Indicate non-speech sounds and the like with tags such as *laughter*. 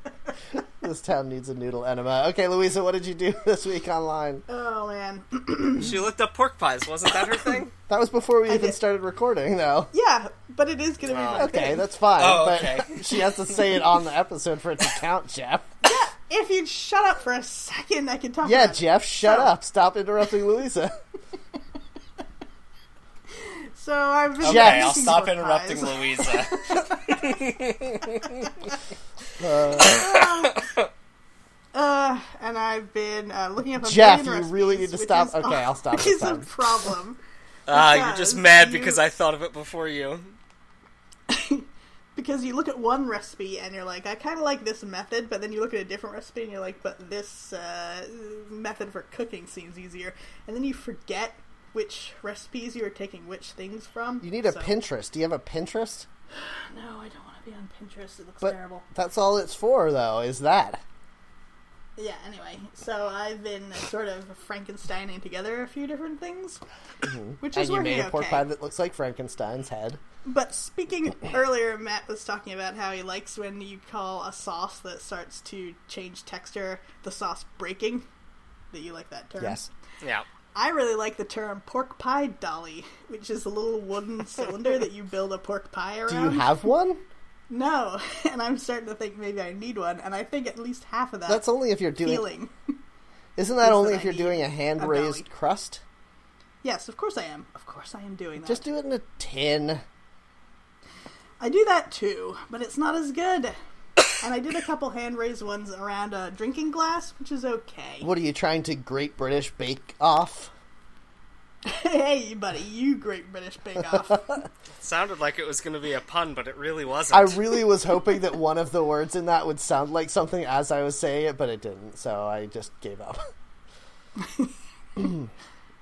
this town needs a noodle enema. Okay, Louisa, what did you do *laughs* this week online? Oh man. *clears throat* She looked up pork pies. Wasn't that her *laughs* thing? That was before we even did- started recording though. Yeah, but it is gonna be Oh. my Uh, Okay, thing. that's fine. Oh, but okay. *laughs* she has to say it on the episode for it to count, Jeff. If you'd shut up for a second, I could talk. *laughs* Yeah, about it. Jeff, shut up. Stop interrupting Louisa. So I've been. Okay, I'll making pork pies. *laughs* Louisa. Uh, and I've been uh, looking up. A Jeff, million you really need recipes, to which stop. is- Okay, I'll stop Which this is a time. problem Ah, you're just Because mad you- because I thought of it before you. because you look at one recipe and you're like, I kind of like this method, but then you look at a different recipe and you're like, but this uh, method for cooking seems easier, and then you forget which recipes you are taking which things from. You need a So- Pinterest. Do you have a Pinterest? No, I don't want to be on Pinterest. It looks But terrible. that's all it's for, though, is that. Yeah, anyway, so I've been sort of Frankensteining together a few different things, which Mm-hmm. And is you working made a pork okay. pie that looks like Frankenstein's head. But *coughs* speaking earlier, Matt was talking about how he likes when you call a sauce that starts to change texture, the sauce breaking. That you like that term. Yes. Yeah. I really like the term pork pie dolly, which is a little *laughs* wooden cylinder that you build a pork pie around. Do you have one? no, *laughs* and I'm starting to think maybe I need one, and I think at least half of that That's only if you're doing. *laughs* feeling. *laughs* Isn't that only that if I you're need doing a hand raised dolly. crust? Yes, of course I am. Of course I am doing that. Just do it in a tin. I do that too, but it's not as good. and I did a couple hand raised ones around uh, a drinking glass, which is okay. What are you trying to Great British Bake Off? *laughs* hey, buddy, you Great British Bake *laughs* Off. Sounded like it was going to be a pun, but it really wasn't. I really was hoping that one of the words in that would sound like something as I was saying it, but it didn't, so I just gave up. *laughs*